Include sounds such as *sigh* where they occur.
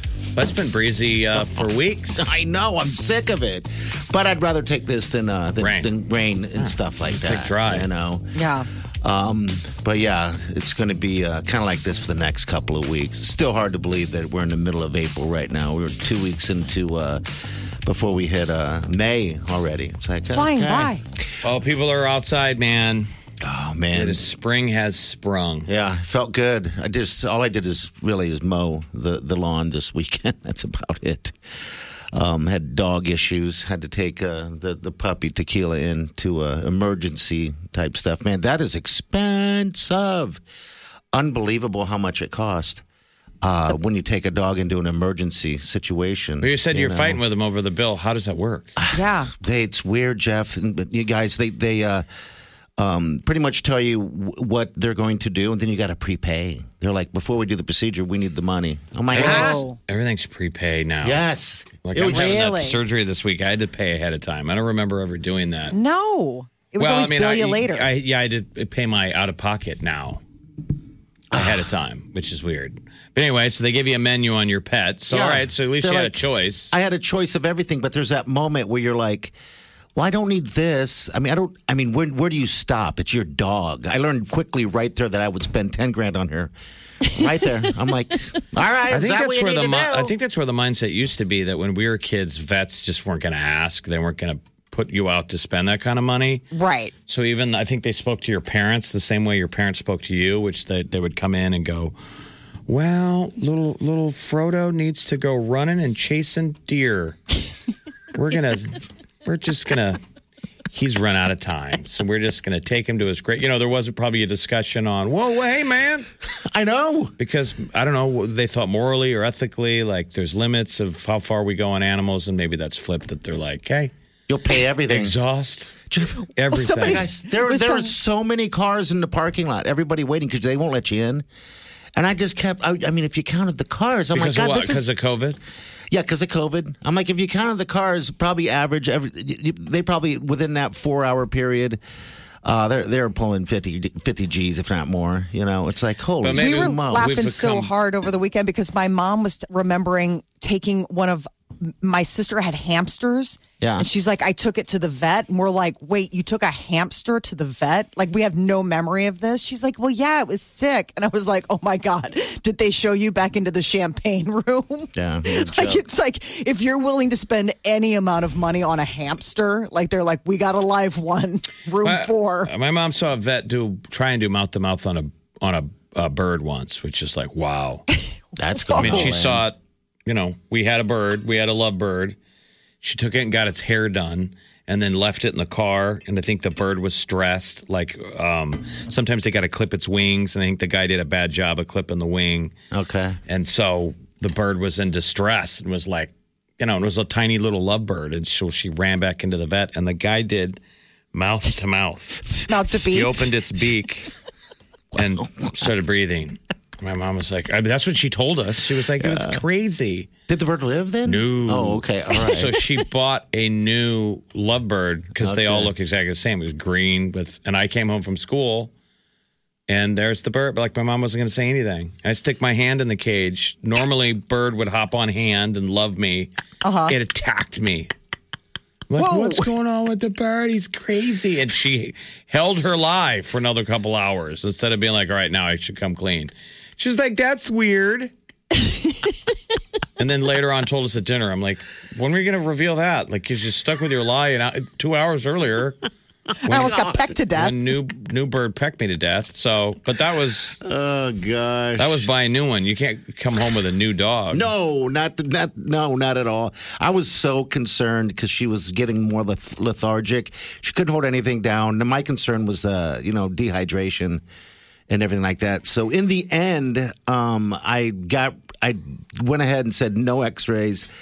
That's been breezy uh, for weeks. I know, I'm sick of it, but I'd rather take this than uh, than rain, Rain. than rain and stuff like that. take dry. you know. *laughs* yeah. Um, but yeah, it's going to be uh, kind of like this for the next couple of weeks. Still hard to believe that we're in the middle of April right now. We're two weeks into uh, before we hit uh, May already. It's like Flying okay. by. Oh, people are outside, man. Oh And man, spring has sprung. Yeah, it felt good. I just all I did is really is mow the the lawn this *laughs* weekend. That's about it. Um, had dog issues. Had to take uh, the the puppy tequila in to uh, emergency type stuff. Man, that is expensive. Unbelievable how much it cost uh, when you take a dog into an emergency situation. But you said you are know? fighting with them over the bill. How does that work? Yeah. They, it's weird, Jeff. and- But you guys, they they uh, um, pretty much tell you w- what they're going to do, and then you got to prepay. They're like, before we do the procedure, we need the money. I'm like, ah, Oh. Everything's prepaid now. yes. Like It I'm was just- having that Really? surgery this week. I had to pay ahead of time. I don't remember ever doing that. No. It was always bill you I, e later. I, yeah, I did pay my out of pocket now ahead of time, which is weird. But anyway, so they give you a menu on your pet. So Yeah. all right, so at least They're you had like- a choice. I had a choice of everything, but there's that moment where you're like. Well, I don't need this. I mean, I don't. I mean, where where do you stop? It's your dog. I learned quickly right there that I would spend ten grand on her. Right there, I'm like, *laughs* all right. I is think that what that's you where need the to mi- know? I think that's where the mindset used to be that when we were kids, vets just weren't going to ask. They weren't going to put you out to spend that kind of money. right. So even I think they spoke to your parents the same way your parents spoke to you, which they, they would come in and go, "Well, little little Frodo needs to go running and chasing deer. We're gonna, we're just gonna." He's run out of time, so we're just going to take him to his grave. You know, there wasn't probably a discussion on, whoa, well, hey, man, I know. because I don't know, they thought morally or ethically, like there's limits of how far we go on animals, and maybe that's flipped that they're like, hey, You'll pay everything. exhaust Jeff, everything. somebody- guys, there, was there to- were so many cars in the parking lot. Everybody waiting because they won't let you in. And I just kept. I, I mean, if you counted the cars, I'm because like, of oh God, what? this Because is of COVID? yeah, because of COVID. I'm like, if you counted the cars, probably average. Every, y- y- they probably within that four hour period. Uh, they're they're pulling 50, 50 G's if not more. You know, it's like holy But maybe- we were smokes. laugh- laughing We've so become- hard over the weekend because my mom was remembering taking one of my sister had hamsters. Yeah. And she's like, I took it to the vet. And we're like, wait, you took a hamster to the vet? Like, we have no memory of this. She's like, well, yeah, it was sick. And I was like, oh my God, did they show you back into the champagne *laughs* room? Yeah, like, it's like, if you're willing to spend any amount of money on a hamster, like, they're like, we got a live one, room My- uh, four. My mom saw a vet do try and do mouth to mouth on a on a, a bird once, which is like wow. That's I going. mean, on. Oh, she saw it. You know, we had a bird, we had a love bird. She took it and got its hair done, and then left it in the car. And I think the bird was stressed. Like um, sometimes they got to clip its wings, and I think the guy did a bad job of clipping the wing. Okay. And so the bird was in distress and was like, you know, it was a tiny little lovebird. And so she ran back into the vet, and the guy did mouth to mouth. Not to be. *laughs* He opened its beak and started breathing. My mom was like, I mean, that's what she told us. She was like, it was crazy. Did the bird live then? No. Oh, okay. All right. *laughs* So she bought a new lovebird because they all look exactly the same. It was green with, and I came home from school, and there's the bird. But like my mom wasn't going to say anything. I stick my hand in the cage. Normally, bird would hop on hand and love me. Uh-huh. It attacked me. I'm Like, Whoa. what's going on with the bird? He's crazy. And she held her live for another couple hours instead of being like, all right, now I should come clean. She's like, that's weird. And then later on, told us at dinner, I'm like, when are you going to reveal that? Like, you just stuck with your lie. And I, two *laughs* hours earlier, I almost got pecked to death. a new new bird pecked me to death. So, but that was oh gosh. that was buying a new one. You can't come home with a new dog. No, not th- not no, not at all. I was so concerned because she was getting more leth- lethargic. She couldn't hold anything down. And my concern was, uh, you know, dehydration and everything like that. So in the end, um, I got I went ahead and said no X-rays.